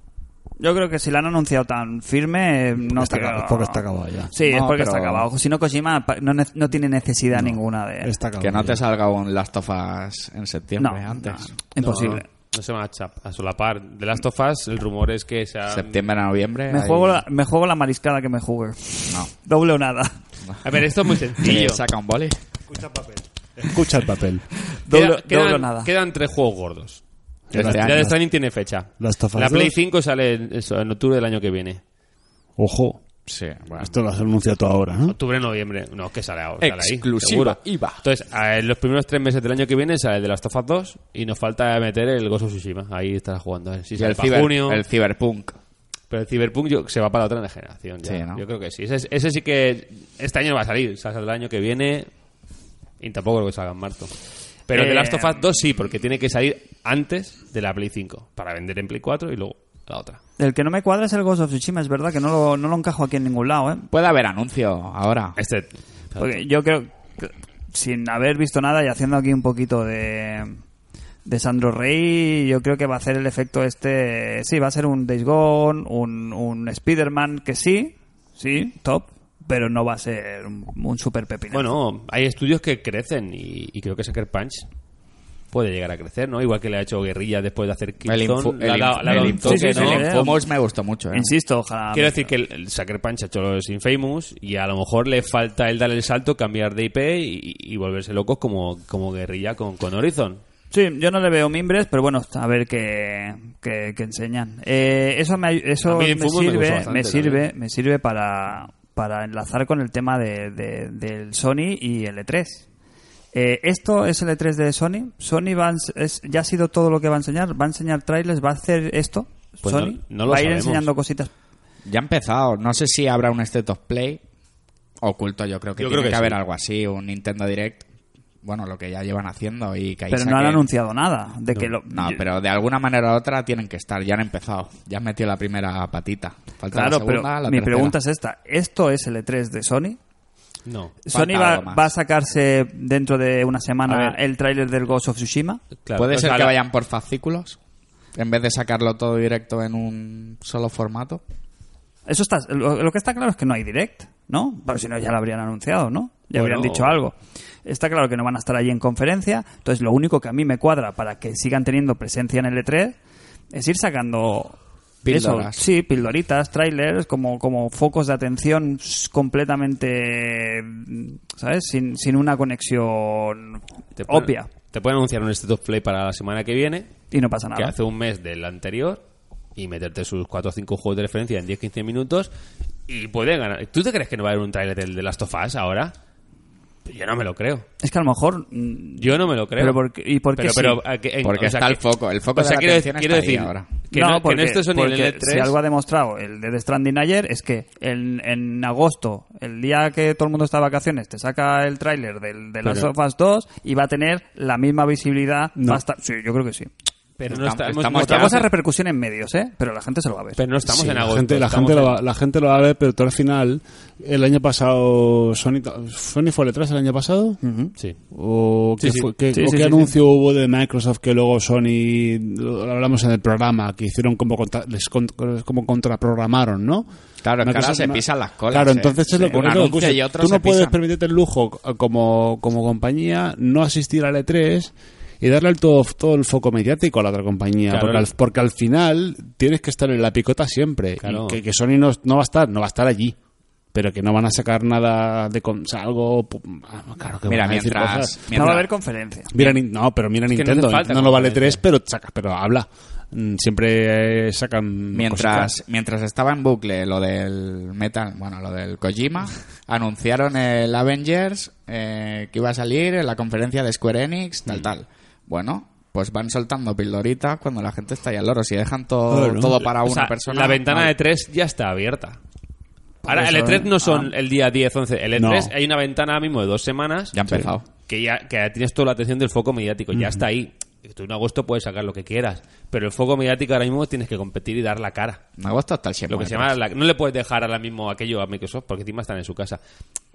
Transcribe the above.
Yo creo que si la han anunciado tan firme, eh, no Está creo- acabado, porque está acabado ya. Sí, es No, porque pero- está acabado. Si no, Kojima pa- no, ne- no tiene necesidad ninguna de. Está acabado Que no ya. te salga un Last of Us en septiembre No, antes. no, imposible. No se van a, chap- a solapar. De Last of Us, el rumor es que sea... Septiembre a noviembre. Me, ahí- juego la, me juego la mariscada que me jugué. No. Doble o nada. A ver, esto es muy Sí, sencillo. saca un boli. Escucha el papel. Doble, Queda- quedan, doble o nada. quedan tres juegos gordos. Este Ya año. de Stranding tiene fecha. Last of Us La Play 2. 5 sale en, eso, en octubre del año que viene. Ojo. Sí, bueno. Esto lo has anunciado tú ahora, ¿no? Octubre, noviembre. No, es que sale ahora. sale ahí, Exclusiva, seguro. IVA. Entonces, a- en los primeros tres meses del año que viene sale de las Us 2 y nos falta meter el Ghost of Tsushima. Ahí estarás jugando. A ver Si Y sale el, para ciber- junio. el Cyberpunk. Pero el Cyberpunk yo- se va para otra generación. ya. Sí, ¿no? Yo creo que sí. Ese, ese sí que este año no va a salir. O sea, saldrá el año que viene. Y tampoco creo que salga en marzo. Pero el Eh, The Last of Us 2 sí, porque tiene que salir antes de la Play 5. Para vender en Play 4 y luego la otra. El que no me cuadra es el Ghost of Tsushima, es verdad que no lo, no lo encajo aquí en ningún lado, ¿eh? Puede haber anuncio ahora. Este. Porque yo creo que sin haber visto nada y haciendo aquí un poquito de, de Sandro Rey, yo creo que va a hacer el efecto este. Sí, va a ser un Days Gone, un, un Spider-Man que sí, sí, top, pero no va a ser un, un super pepino. Bueno, hay estudios que crecen y, y creo que Sucker Punch puede llegar a crecer, ¿no? Igual que le ha hecho Guerrilla después de hacer El Killzone. infu- Le ha el dado- le ha dado inf- un toque, sí, sí, ¿no? sí, el sí. Infamous me gustó mucho. ¿eh? insisto, ojalá. Quiero decir que el, el Sucker Punch ha hecho los Infamous y a lo mejor le falta el dar el salto, cambiar de IP y, y volverse locos como, como guerrilla con, con Horizon. Sí, yo no le veo mimbres, pero bueno, a ver qué, qué- qué enseñan. Eh, eso me, ay- A eso mí me el fútbol me sirve, gustó me bastante sirve, me sirve para, para enlazar con el tema de, de- del Sony y el E3. Eh, esto es el E3 de Sony. Sony va a ens- es- ya ha sido todo lo que va a enseñar. Va a enseñar trailers, va a hacer esto. Pues Sony no- no lo va a ir sabemos. enseñando cositas. Ya ha empezado. No sé si habrá un State of Play oculto. Yo creo que Yo creo tiene que que, haber sí. algo así, un Nintendo Direct. Bueno, lo que ya llevan haciendo y que ahí Pero no han saquen- anunciado nada de que lo. No, pero de alguna manera u otra tienen que estar. Ya han empezado. Ya han metido la primera patita. Falta la Claro, segunda, pero la mi tercera. pregunta es esta: ¿esto es el E3 de Sony? No. Sony Falta va, algo más. va a sacarse dentro de una semana A ver. el tráiler del Ghost of Tsushima. ¿Puede ser que vayan por fascículos? En vez de sacarlo todo directo en un solo formato. Eso está, lo, lo que está claro es que no hay direct, ¿no? Pero si no ya lo habrían anunciado, ¿no? Ya Bueno. habrían dicho algo. Está claro que no van a estar allí en conferencia, entonces lo único que a mí me cuadra para que sigan teniendo presencia en el E3 es ir sacando Píldoras. eso, sí, pildoritas, trailers, como, como focos de atención s- completamente, ¿sabes? Sin, sin una conexión obvia. Te pueden anunciar un State of Play para la semana que viene, Y no pasa que nada. hace un mes del anterior, y meterte sus 4 o 5 juegos de referencia en 10-15 minutos y pueden ganar. ¿Tú te crees que no va a haber un tráiler del de Last of Us ahora? Yo no me lo creo. Es que a lo mejor mm, Yo no me lo creo. Pero por qué- ¿y por qué Pero, sí? pero, ¿a qué- en- Porque o sea, está que- el foco, el foco de la quiero, atención quiero está ahí decir ahora. Que no, que no esto es un porque nivel 3 si algo ha demostrado el de Death Stranding ayer es que en, en agosto, el día que todo el mundo está de vacaciones, te saca el tráiler del de Last Pero- of Us 2 y va a tener la misma visibilidad. No. hasta- sí, yo creo que sí. Pero no Estamos- estamos, estamos no Otra ya- estamos- cosa es repercusión en medios, ¿eh? Pero la gente se lo va a ver. pero no estamos Sí, en la agosto. gente- la, estamos gente lo en- va, la gente lo va a ver, pero tú al final, el año pasado, Sony, ta- Sony fue detrás el año pasado. Ujú. Sí. ¿O Sí, qué, sí. fue- qué- Sí, o sí, qué sí, anuncio hubo de Microsoft que luego Sony, lo lo hablamos en el programa, que hicieron como, contra- les con- como contraprogramaron, ¿no? Claro, es que Microsoft- ahora se pisan las colas. Claro, eh. entonces es lo Sí, que un es lo que anuncio ocurre. y otro Tú no se puedes pisan. permitirte el lujo c- como, como compañía no asistir al E3 y darle el todo, todo el foco mediático a la otra compañía. Claro. Porque, al, porque al final tienes que estar en la picota siempre. Claro. Y que, que Sony no, no va a estar, no va a estar allí. Pero que no van a sacar nada de con- o sea, algo. pum, ah, Claro que Mira, van a decir mientras, cosas. No va a mientras, haber conferencia. Mira, Nin- no, pero mira que no hace Nintendo. falta no lo vale tres, conferencia. pero saca, pero habla. Mm, Siempre eh, sacan. mientras, cositas. mientras estaba en bucle lo del Metal, bueno, lo del Kojima, anunciaron el Avengers eh, que iba a salir en la conferencia de Square Enix, Mm. tal, tal. Bueno, pues van soltando pildoritas cuando la gente está ya al loro. Si dejan todo, Claro. todo para O una sea, persona. La ventana no hay- de 3 ya está abierta. Ahora, eso, el E3 ah. no son el día 10, 11. El E3 No. hay una ventana ahora mismo de dos semanas Ya ha empezado. que ya que ya tienes toda la atención del foco mediático. Ya está ahí. Tú en agosto puedes sacar lo que quieras, pero el foco mediático ahora mismo tienes que competir y dar la cara. Me gusta hasta el siempre. Lo que se llama la- no le puedes dejar ahora mismo aquello a Microsoft porque encima están en su casa.